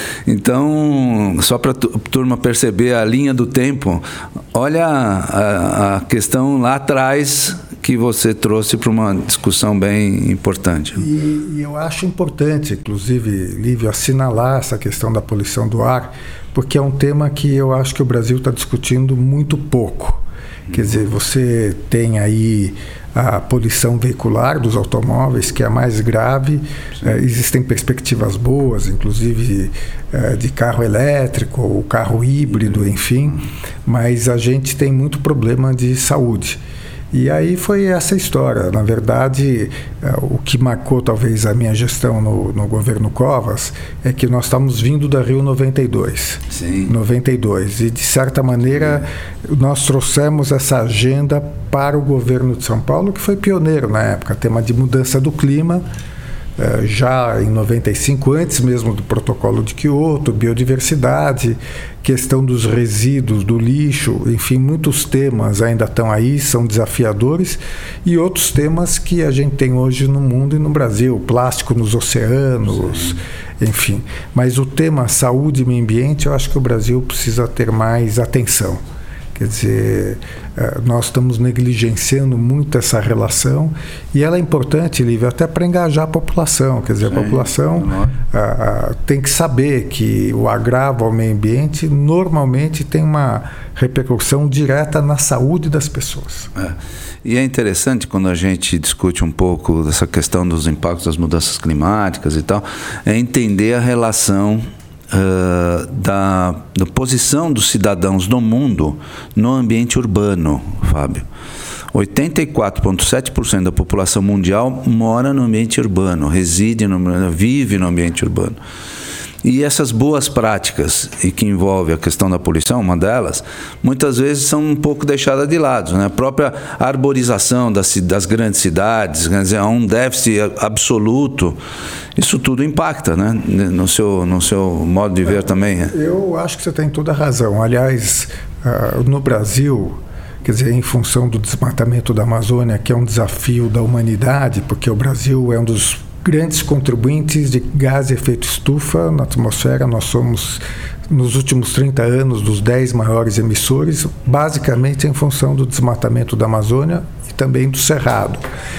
Então, só para a turma perceber a linha do tempo, olha a, a questão lá atrás que você trouxe para uma discussão bem importante. E, e, eu acho importante, inclusive, Lívio, assinalar essa questão da poluição do ar, porque é um tema que eu acho que o Brasil está discutindo muito pouco. Quer dizer, você tem aí a poluição veicular dos automóveis, que é a mais grave. É, existem perspectivas boas, inclusive é, de carro elétrico ou carro híbrido, enfim, mas a gente tem muito problema de saúde. E aí foi essa história. Na verdade, é, o que marcou talvez a minha gestão no, no governo Covas é que nós estamos vindo da Rio 92. Sim. 92. E, de certa maneira, Sim. nós trouxemos essa agenda para o governo de São Paulo, que foi pioneiro na época, tema de mudança do clima já em 95, antes mesmo do protocolo de Kyoto, biodiversidade, questão dos resíduos, do lixo, enfim, muitos temas ainda estão aí, são desafiadores, e outros temas que a gente tem hoje no mundo e no Brasil, plástico nos oceanos, Sim. enfim. Mas o tema saúde e meio ambiente, eu acho que o Brasil precisa ter mais atenção. Quer dizer, eh, nós estamos negligenciando muito essa relação e ela é importante, Lívia, até para engajar a população. Quer dizer, Sim, a população a, a, tem que saber que o agravo ao meio ambiente normalmente tem uma repercussão direta na saúde das pessoas. É. E é interessante quando a gente discute um pouco dessa questão dos impactos das mudanças climáticas e tal, é entender a relação da, da posição dos cidadãos no mundo no ambiente urbano, Fábio. 84,7% da população mundial mora no ambiente urbano, reside no, vive no ambiente urbano. E essas boas práticas, e que envolve a questão da poluição, uma delas, muitas vezes são um pouco deixadas de lado. Né? A própria arborização das, das grandes cidades, quer dizer, há um déficit absoluto. Isso tudo impacta né? no, seu, no seu modo de ver também. Né? Eu acho que você tem toda a razão. Aliás, uh, no Brasil, quer dizer, em função do desmatamento da Amazônia, que é um desafio da humanidade, porque o Brasil é um dos grandes contribuintes de gás de efeito estufa na atmosfera. Nós somos, nos últimos 30 anos, dos 10 maiores emissores, basicamente em função do desmatamento da Amazônia também do Cerrado.